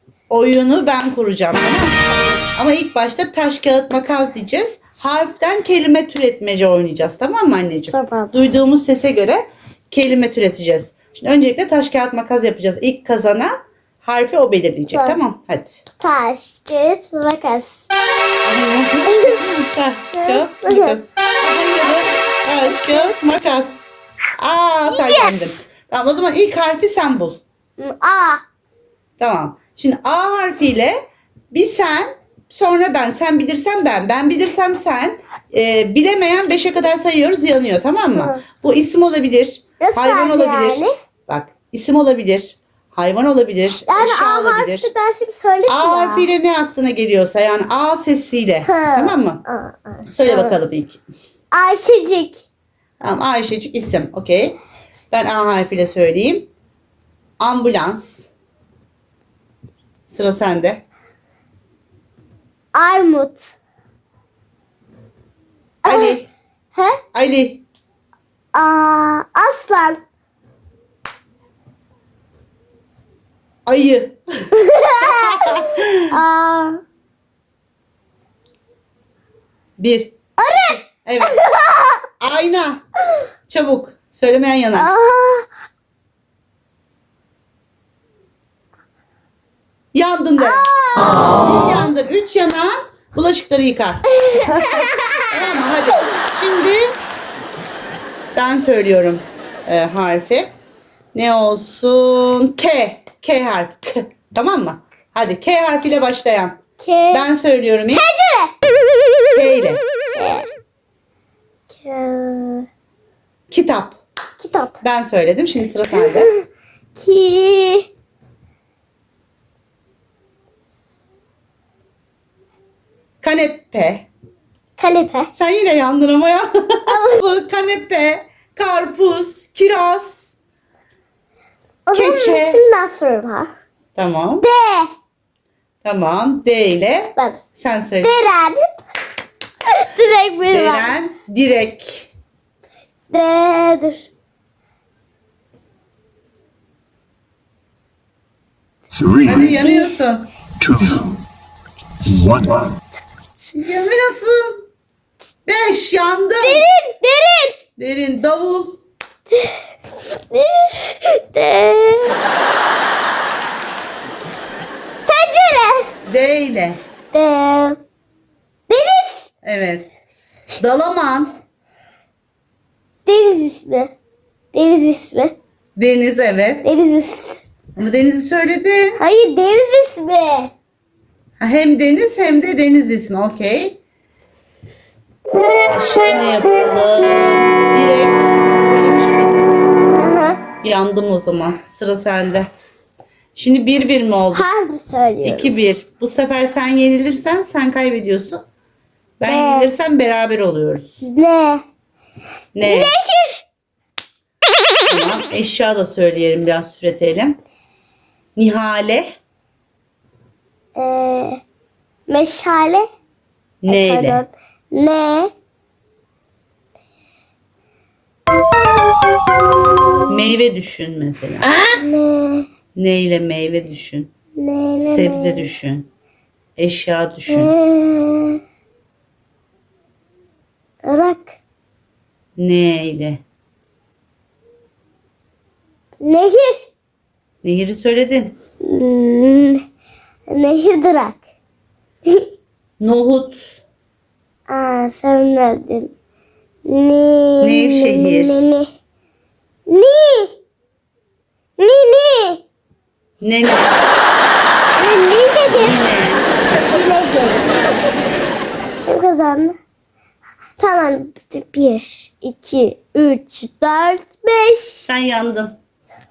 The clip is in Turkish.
oyunu ben kuracağım. tamam? Ama ilk başta taş kağıt makas diyeceğiz. Harften kelime türetmece oynayacağız tamam mı anneciğim? Tamam. Duyduğumuz sese göre kelime türeteceğiz. Şimdi öncelikle taş kağıt makas yapacağız. İlk kazana harfi o belirleyecek Tamam. tamam hadi. Taş, kağıt, makas. Taş kağıt makas. Taş kağıt makas. Aa sen Yes. yendin. Tamam o zaman ilk harfi sen bul. A. Tamam. Şimdi A harfiyle bir sen sonra ben. Sen bilirsen ben. Ben bilirsem sen. Ee, bilemeyen 5'e kadar sayıyoruz yanıyor tamam mı? Tamam. Bu isim olabilir. Nasıl hayvan olabilir. yani? Bak isim olabilir. Hayvan olabilir. Yani eşya A olabilir. harfi ben şimdi söyledim A ya. harfiyle ne aklına geliyorsa yani A sesiyle. Ha. Tamam mı? A, A. Söyle Tamam. bakalım ilk. Ayşecik. Tamam Ayşecik isim. Okey. Ben A harfiyle söyleyeyim. Ambulans. Sıra sende. Armut. Ali. He? Ali. Aa, aslan. Ayı. Aa, Bir. arı. Evet. Ayna. Çabuk. Söylemeyen yanar. Aa, Yandın de. Yandın. Üç yanan bulaşıkları yıkar. tamam mı? Hadi. Şimdi ben söylüyorum e, harfi. Ne olsun? K. K harfi. K. Tamam mı? Hadi K harfiyle başlayan. Ke. Ben söylüyorum ilk. K ile. Ke. Kitap. Kitap. Ben söyledim. Şimdi sıra sende. Ki. Kanepe. Kanepe. Sen yine yandın ama ya. Bu kanepe, karpuz, kiraz. O zaman Keçe. ben sorayım ha. Tamam. D. Tamam. D ile Ben. sen söyle. Deren. Direkt bir var. Deren, direk. D'dir. Hadi Three, yanıyorsun. two, one. Yanıyorsun. Beş yandım. Derin. Derin. Derin davul. De. Tencere. D ile. De. Deniz. Evet. Dalaman. Deniz ismi. Deniz ismi. Deniz evet. Deniz ismi. Ama denizi söyledin. Hayır deniz ismi. Hem deniz hem de deniz ismi. Okey. Başka ne yapalım? Direkt. Yandım o zaman. Sıra sende. Şimdi bir bir mi oldu? Harbi söylüyorum. 2-1. Bu sefer sen yenilirsen sen kaybediyorsun. Ben Ne? yenilirsem beraber oluyoruz. Ne? Ne? Nehir. Tamam. Eşya da söyleyelim biraz türetelim. Nihale. Ee, meşale. Neyle? Pardon. Ne? Meyve düşün mesela. Ne? Neyle meyve düşün. Ne? ne Sebze düşün. Eşya düşün. Ne? Irak. Neyle? Nehir. Nehiri söyledin. Hmm, Nehir Irak. Nohut. Aa sen verdin. Ne? Nevşehir. Ne? Ne? Ne? Ne? Ne? Ne ne? Ne, ne dedim? Ne? Ne dedim? Kim kazandı? Tamam. Bir, iki, üç, dört, beş. Sen yandın.